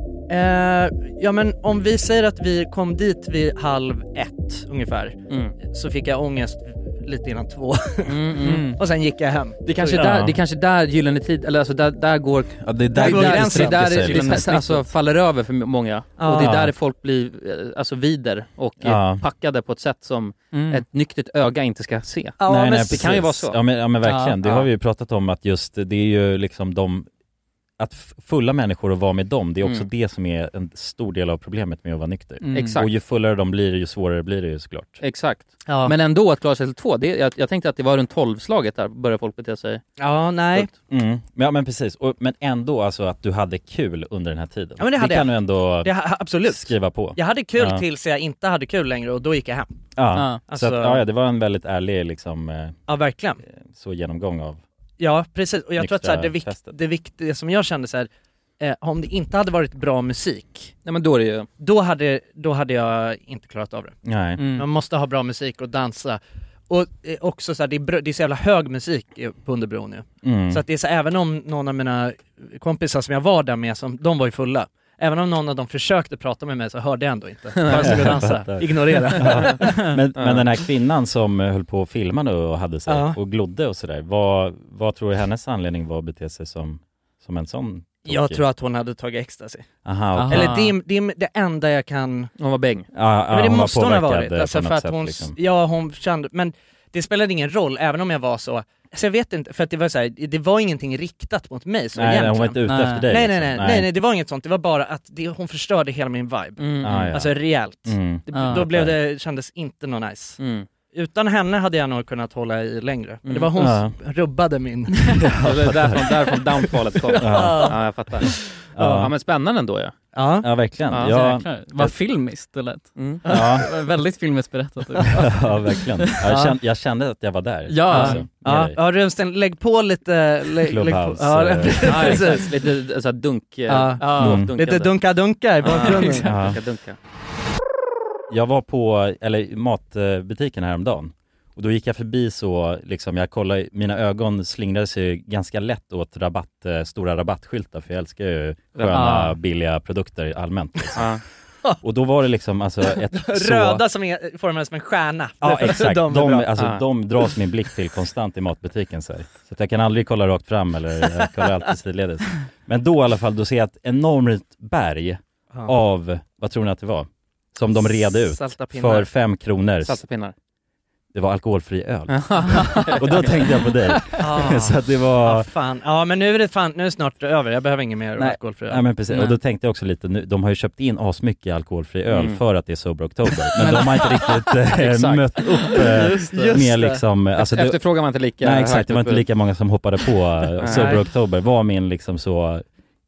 Eh, ja men om vi säger att vi kom dit vid halv ett ungefär. Mm. Så fick jag ångest lite innan två. Mm, mm. och sen gick jag hem. Det kanske är Ja. där, det kanske är där gyllene tid, eller alltså där, där går Ja, det är Där där, går det är gränsen. där, sträcker det där liksom. det alltså faller över för många. Ja. Och det är där folk blir eh, alltså vider och Ja. packade på ett sätt som Mm. ett nyktert öga inte ska se. Ja, nej, men nej, det kan ju vara så. Ja men, ja, men verkligen, det har vi ju pratat om att just det är ju liksom de att fulla människor och vara med dem, det är också Mm. det som är en stor del av problemet med att vara nykter. Mm. Exakt. Och ju fullare de blir, ju svårare blir det ju såklart. Exakt. Ja. Men ändå att klara sig till två, det, jag, jag tänkte att det var runt tolvslaget där började folk bete sig ja, nej. Mm. Ja men precis, och, men ändå alltså att du hade kul under den här tiden. Ja, men det hade kan jag. du ändå Det, absolut. skriva på. Jag hade kul Ja. tills jag inte hade kul längre och då gick jag hem. Ja. Ja. Alltså, Så att, ja, ja, det var en väldigt ärlig liksom, eh, ja verkligen. så genomgång av Ja precis, och jag tror att så här, det, festet. det viktiga som jag kände så här, eh, om det inte hade varit bra musik, Nej men då är det ju, då hade, då hade jag inte klarat av det. Nej. Mm. Man måste ha bra musik och dansa. och eh, också så här, det, är, br- det är så jävla hög musik eh, på Underbron ju. Mm. Så att det är så, även om någon av mina kompisar som jag var där med, som, de var ju fulla. Även om någon av dem försökte prata med mig så hörde jag ändå inte. Bara stod och dansade, ignorera. Men, men den här kvinnan som eh, höll på att filma nu och hade sig Ja. och glodde och sådär, vad, vad tror du hennes anledning var att bete sig som, som en sån Jag tokig? tror att hon hade tagit ecstasy. Aha, okej. Eller det är, det är det enda jag kan... Hon var bäng. Ja, ja, men det hon var måste hon ha varit, eh, alltså för att hon, liksom. ja hon kände, men det spelade ingen roll, även om jag var så, alltså jag vet inte, för att det var så här, det var ingenting riktat mot mig så Nej, nej, egentligen. hon var inte ute Nej. efter dig nej, nej, liksom. nej, nej, nej, det var inget sånt, det var bara att det, hon förstörde hela min vibe. Mm, Ah, mm, ja. Alltså rejält. Mm. Det, Ja, då blev det, kändes inte något nice. mm. Utan henne hade jag nog kunnat hålla i längre, men det Mm. var hon Ja. som rubbade min... Ja, det är därifrån, därifrån downfallet kom. Ja. Ja, jag fattar. Ja, Ja. men spännande ändå ja. Ja. Ja, verkligen. Ja, Ja. Vad filmiskt det lät. Mm. ja, Väldigt filmiskt berättat. ja, verkligen. Ja, jag, kände, jag kände att jag var där. Ja. Alltså, Ja, ja Runsten, lägg på lite... Lägg, lägg på, Clubhouse, ja, eh, Ja, precis. Lite så här dunk, eh, Ja. Ja. Mm. Lite dunka-dunka i bakgrunden. Ja. Dunka, dunka. Jag var på, eller matbutiken häromdagen och då gick jag förbi så, liksom jag kollade, mina ögon slingrade sig ganska lätt åt rabatt, eh, stora rabattskyltar för jag älskar ju sköna Ja. billiga produkter allmänt. Liksom. Ja. Och då var det liksom alltså ett så... Röda som är formade som en stjärna. Ja exakt, De de, alltså, Ja. de dras min blick till konstant i matbutiken så, här. så jag kan aldrig kolla rakt fram eller jag kollar alltid sidledes. Men då i alla fall, då ser jag ett enormt berg Ja. av, vad tror ni att det var? Som de red ut Salta pinnar. för fem kronor. Salta pinnar. Det var alkoholfri öl. och då tänkte jag på dig. Ah. så att det var... fan. ja men nu är det fan, nu är det snart över, jag behöver ingen mer Nej. alkoholfri Nej men precis, Nej. och då tänkte jag också lite nu, de har ju köpt in asmycket alkoholfri öl Mm. för att det är Sober October, men de har inte riktigt eh, mött upp eh, Just det. Just med liksom, alltså det, Efterfrågar man inte lika Nej exakt, det var inte lika många som hoppade på eh. Sober October, var min liksom så